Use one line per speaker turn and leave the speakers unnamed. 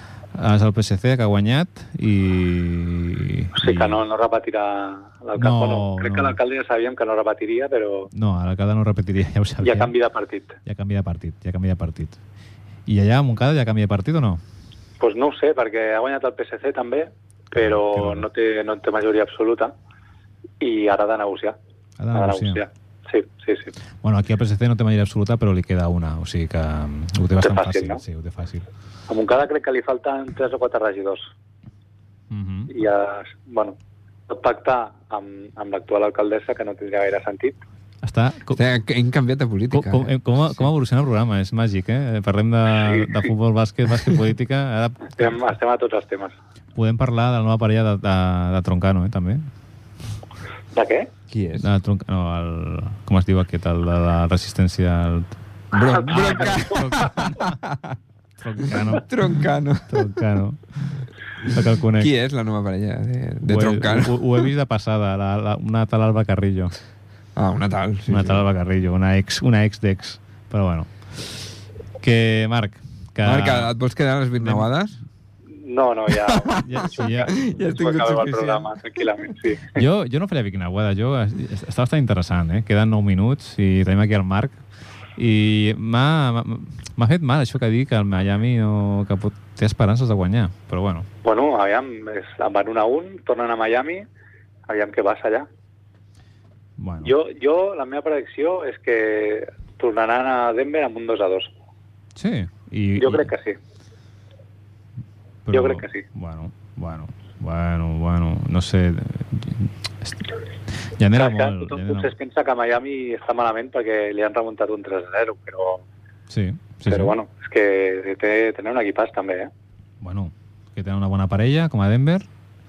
és el PSC que ha guanyat i...
O sigui que
i-
no, no repetirà l'alcalde.
No,
bueno, crec que
no.
l'alcalde ja sabíem que no repetiria, però
No, a l'alcalde no ho repetiria, ja ho
hi
sabia.
ha canvi de partit.
Hi ha canvi de partit, hi ha canvi de partit. I allà a Montcada hi ha canvi de partit o no?
Doncs pues no ho sé, perquè ha guanyat el PSC també, però
Clar,
no té, no té majoria absoluta i ara ha de negociar.
Ha de negociar.
Sí, sí, sí.
Bueno, aquí el PSC no té majoria absoluta, però li queda una, o sigui que mm, ho té bastant
fàcil,
fàcil.
no?
Sí, ho té fàcil.
A Montcada crec que li falten 3 o 4 regidors.
Mhm.
i a, bueno, pot pactar amb, amb l'actual alcaldessa, que no tindria gaire sentit.
Està...
Hòstia, Hem canviat de política.
Com,
eh?
com, com, com evoluciona el programa? És màgic, eh? Parlem de, de futbol, bàsquet, bàsquet, política. Ara
Estem, estem a tots els temes.
podem parlar de la nova parella de, de, de Troncano, eh, també.
De què?
Qui és?
De Tronc, no, el, com es diu aquest, el de la resistència al
Bron
Troncano.
Troncano.
Troncano. No que el conec.
Qui és la nova parella de, de
Ho he-
Troncano?
Ho, ho, he vist de passada, la, la, una tal Alba Carrillo.
Ah, una tal. Sí,
una
sí.
tal Alba Carrillo, una ex, una ex d'ex. Però bueno. Que, Marc, que...
Marc, et vols quedar a les bitnauades?
No, no, ja...
ja, sí, ja,
Ja has tingut
acabeu
suficient.
el programa, tranquil·lament, sí.
Jo, jo no faria Vic Naguada, jo, està bastant interessant, eh? Queden 9 minuts i tenim aquí el Marc. I m'ha m'ha- m'ha fet mal això que dir que el Miami no, que pot, té esperances de guanyar, però bueno.
Bueno, aviam, és, en van un a un, tornen a Miami, aviam què passa allà.
bueno.
Jo, jo, la meva predicció és que tornaran a Denver amb un 2 a 2.
Sí. I,
Jo
i-
crec que sí. jo crec que sí.
Bueno, bueno, bueno, bueno, no sé... Genera
Clar, clar,
molt.
tothom
Genera...
potser es pensa que Miami està malament perquè li han remuntat un 3-0, però,
Sí, sí,
sí,
sí.
però sí. bueno, és que té, tenen un equipàs també, eh?
bueno, que tenen una bona parella, com a Denver,